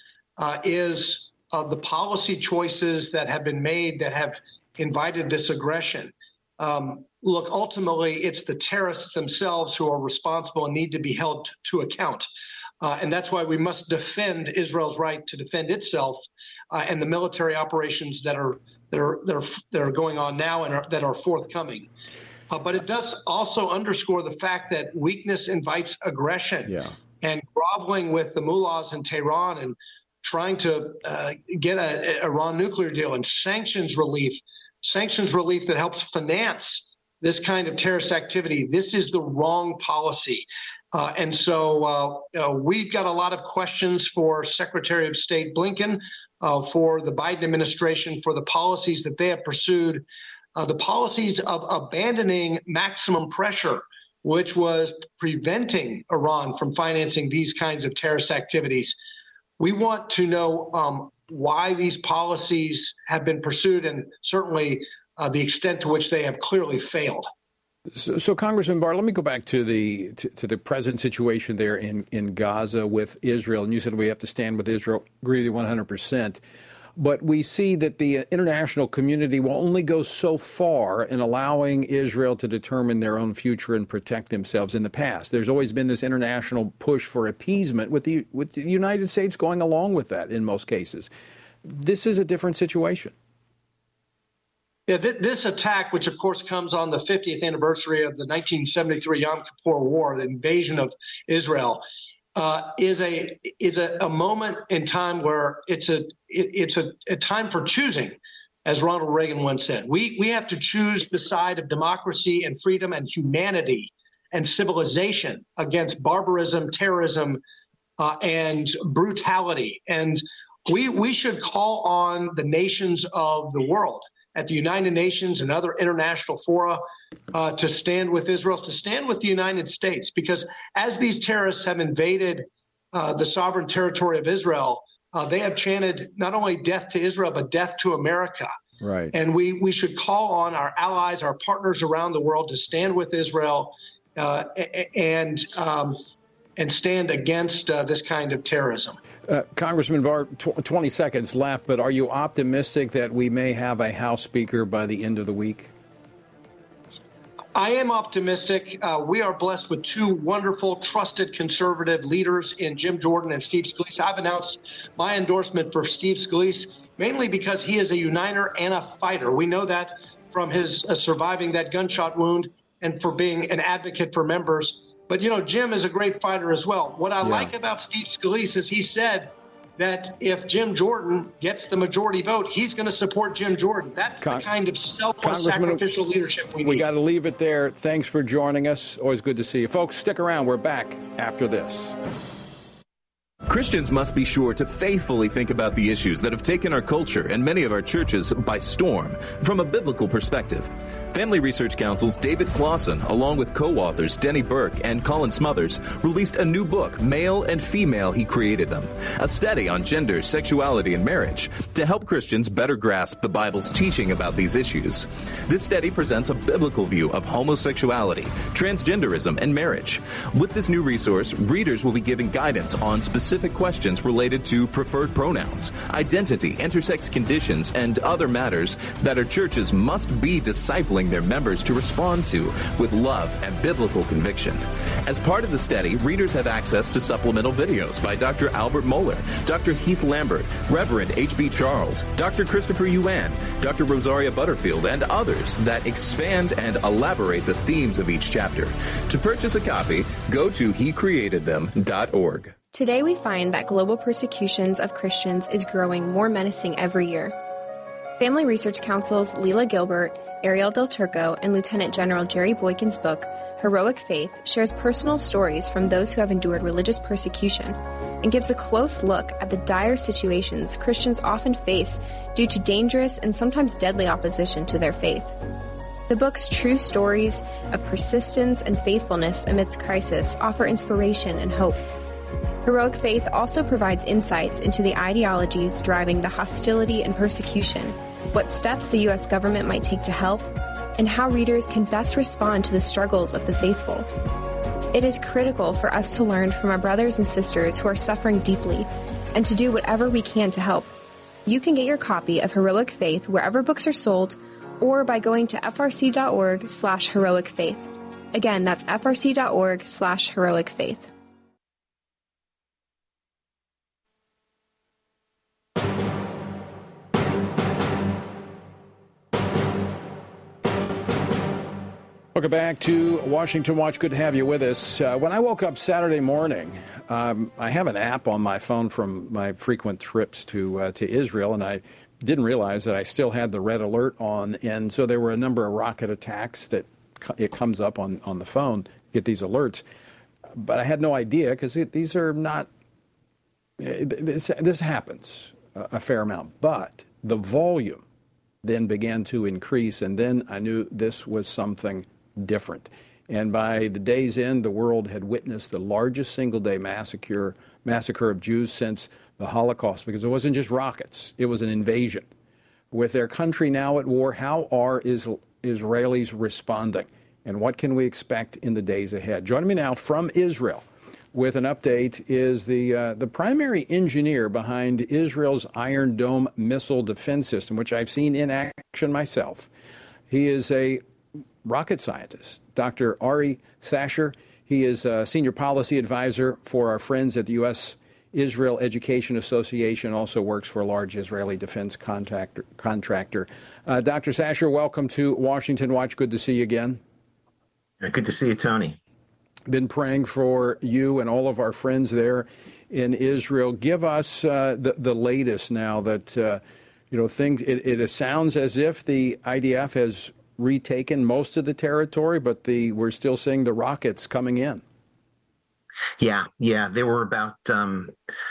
uh, is of the policy choices that have been made that have invited this aggression. Um, look, ultimately, it's the terrorists themselves who are responsible and need to be held to account. Uh, and that's why we must defend Israel's right to defend itself uh, and the military operations that are that are that are, that are going on now and are, that are forthcoming. Uh, but it does also underscore the fact that weakness invites aggression. Yeah. And groveling with the mullahs in Tehran and trying to uh, get a, a Iran nuclear deal and sanctions relief, sanctions relief that helps finance this kind of terrorist activity. This is the wrong policy. Uh, and so uh, uh, we've got a lot of questions for Secretary of State Blinken, uh, for the Biden administration, for the policies that they have pursued, uh, the policies of abandoning maximum pressure, which was preventing Iran from financing these kinds of terrorist activities. We want to know um, why these policies have been pursued and certainly uh, the extent to which they have clearly failed. So, so, Congressman Barr, let me go back to the to, to, the present situation there in, in Gaza with Israel. And you said we have to stand with Israel. Agree with you 100 percent. But we see that the international community will only go so far in allowing Israel to determine their own future and protect themselves in the past. There's always been this international push for appeasement, with the, with the United States going along with that in most cases. This is a different situation. Yeah, th- this attack, which of course comes on the 50th anniversary of the 1973 Yom Kippur War, the invasion of Israel, uh, is a is a, a, moment in time where it's a it, it's a, a, time for choosing, as Ronald Reagan once said. We we have to choose the side of democracy and freedom and humanity and civilization against barbarism, terrorism, uh, and brutality. And we we should call on the nations of the world at the United Nations and other international fora uh, to stand with Israel, to stand with the United States, because as these terrorists have invaded uh, the sovereign territory of Israel, uh, they have chanted not only death to Israel, but death to America. Right. And we, we should call on our allies, our partners around the world to stand with Israel uh, and um, and stand against uh, this kind of terrorism. Uh, Congressman Barr, tw- 20 seconds left, but are you optimistic that we may have a House Speaker by the end of the week? I am optimistic. Uh, we are blessed with two wonderful, trusted conservative leaders in Jim Jordan and Steve Scalise. I've announced my endorsement for Steve Scalise mainly because he is a uniter and a fighter. We know that from his uh, surviving that gunshot wound and for being an advocate for members but you know, Jim is a great fighter as well. What I yeah. like about Steve Scalise is he said that if Jim Jordan gets the majority vote, he's going to support Jim Jordan. That's Con- the kind of selfless, sacrificial leadership we, we got to leave it there. Thanks for joining us. Always good to see you, folks. Stick around. We're back after this. Christians must be sure to faithfully think about the issues that have taken our culture and many of our churches by storm from a biblical perspective. Family Research Council's David Closson, along with co authors Denny Burk and Colin Smothers, released a new book, Male and Female He Created Them, a study on gender, sexuality, and marriage to help Christians better grasp the Bible's teaching about these issues. This study presents a biblical view of homosexuality, transgenderism, and marriage. With this new resource, readers will be given guidance on specific questions related to preferred pronouns, identity, intersex conditions, and other matters that our churches must be discipling their members to respond to with love and biblical conviction. As part of the study, readers have access to supplemental videos by Dr. Albert Mohler, Dr. Heath Lambert, Reverend H.B. Charles, Dr. Christopher Yuan, Dr. Rosaria Butterfield, and others that expand and elaborate the themes of each chapter. To purchase a copy, go to hecreatedthem.org. Today we find that global persecutions of Christians is growing more menacing every year. Family Research Council's Lela Gilbert, Ariel Del Turco, and Lieutenant General Jerry Boykin's book, Heroic Faith, shares personal stories from those who have endured religious persecution and gives a close look at the dire situations Christians often face due to dangerous and sometimes deadly opposition to their faith. The book's true stories of persistence and faithfulness amidst crisis offer inspiration and hope. Heroic Faith also provides insights into the ideologies driving the hostility and persecution, what steps the U.S. government might take to help, and how readers can best respond to the struggles of the faithful. It is critical for us to learn from our brothers and sisters who are suffering deeply and to do whatever we can to help. You can get your copy of Heroic Faith wherever books are sold or by going to frc.org slash heroic faith. Again, that's frc.org slash heroic faith. Welcome back to Washington Watch. Good to have you with us. Uh, when I woke up Saturday morning, um, I have an app on my phone from my frequent trips to uh, to Israel, and I didn't realize that I still had the red alert on, and so there were a number of rocket attacks that it comes up on on the phone. Get these alerts, but I had no idea because these are not. This, this happens a fair amount, but the volume then began to increase, and then I knew this was something different. And by the day's end, the world had witnessed the largest single day massacre, massacre of Jews since the Holocaust, because it wasn't just rockets, it was an invasion. With their country now at war, how are Israelis responding? And what can we expect in the days ahead? Joining me now from Israel with an update is the, uh, the primary engineer behind Israel's Iron Dome missile defense system, which I've seen in action myself. He is a rocket scientist, Dr. Ari Sacher. He is a senior policy advisor for our friends at the U.S. Israel Education Association, also works for a large Israeli defense contractor. contractor. Uh, Dr. Sacher, welcome to Washington Watch. Good to see you again. Good to see you, Tony. Been praying for you and all of our friends there in Israel. Give us uh, the, the latest now that, uh, you know, things, it, it sounds as if the IDF has retaken most of the territory, but the we're still seeing the rockets coming in. Yeah, yeah, there were about um,